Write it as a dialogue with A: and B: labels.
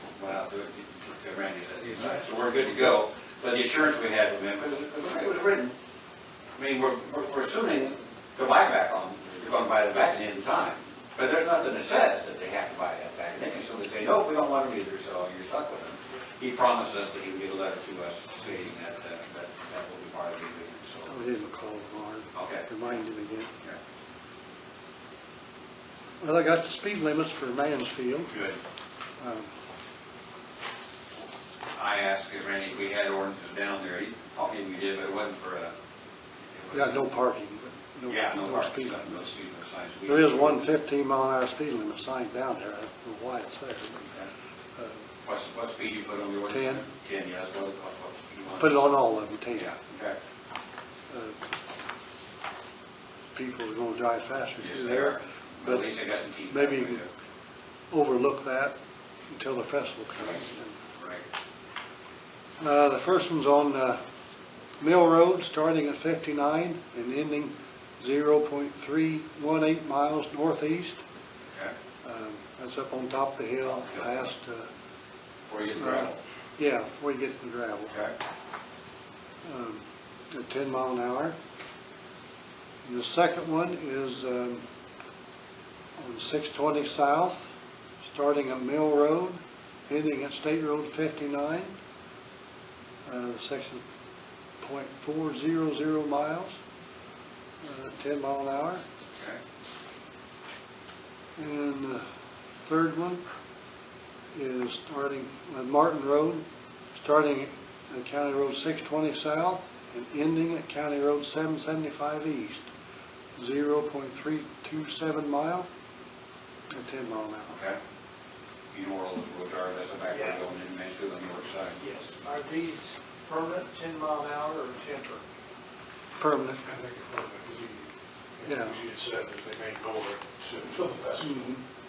A: Well, the- the- the Randy said, he's right, so we're good to go. But the assurance we had from him, because it was- it was written, I mean, we're, we're- we're assuming the buyback on, you're going to buy it back at the end of time. But there's nothing that says that they have to buy that back. And they can simply say, no, we don't want them either, so you're stuck with them. He promised us that he would get a letter to us stating that, that, that that will be part of the agreement, so.
B: I'll give him a call tomorrow.
A: Okay.
B: Remind him again.
A: yeah.
B: Well, I got the speed limits for Mansfield.
A: Good.
B: Um,
A: I asked Randy if we had ordinances down there. He thought maybe we did, but it wasn't for a. it was-
B: Yeah, no parking.
A: Yeah, no parking,
B: speed
A: no
B: limits.
A: speed limit signs. We-
B: There is one 15 mile an hour speed limit sign down there. I don't know why it's there. but, uh,
A: What's, what speed you put on the ordinance? Ten. Ten, yeah, that's what, what- what you want.
B: Put it on all of them, 10.
A: Yeah, okay.
B: Uh, People are gonna drive faster
A: Just
B: through
A: there.
B: there.
A: At
B: But
A: least they got some teeth.
B: maybe
A: Right
B: you
A: there.
B: overlook that until the festival comes.
A: Right.
B: Uh, The first one's on uh, Mill Road, starting at 59 and ending 0.318 miles northeast.
A: Okay.
B: Um, That's up on top of the hill, past, uh,
A: Before you get the gravel.
B: yeah, before you get to the gravel.
A: Okay.
B: um, at 10 mile an hour. And the second one is um, on 620 South, starting at Mill Road, ending at State Road 59, uh, section .400 miles, uh, 10 mile an hour.
A: Okay.
B: And the third one is starting at Martin Road, starting at County Road 620 South and ending at County Road 775 East, 0.327 mile at 10 mile an hour.
A: Okay. You know where all those roads are, that's a back road
C: Yeah.
A: going in Mansfield on the north side.
C: Yes. Are these permanent, ten mile an hour or temporary?
B: Permanent.
C: I think it's permanent, because you,
B: Yeah. Mm-hmm.
C: you said that they made over to, to the festival.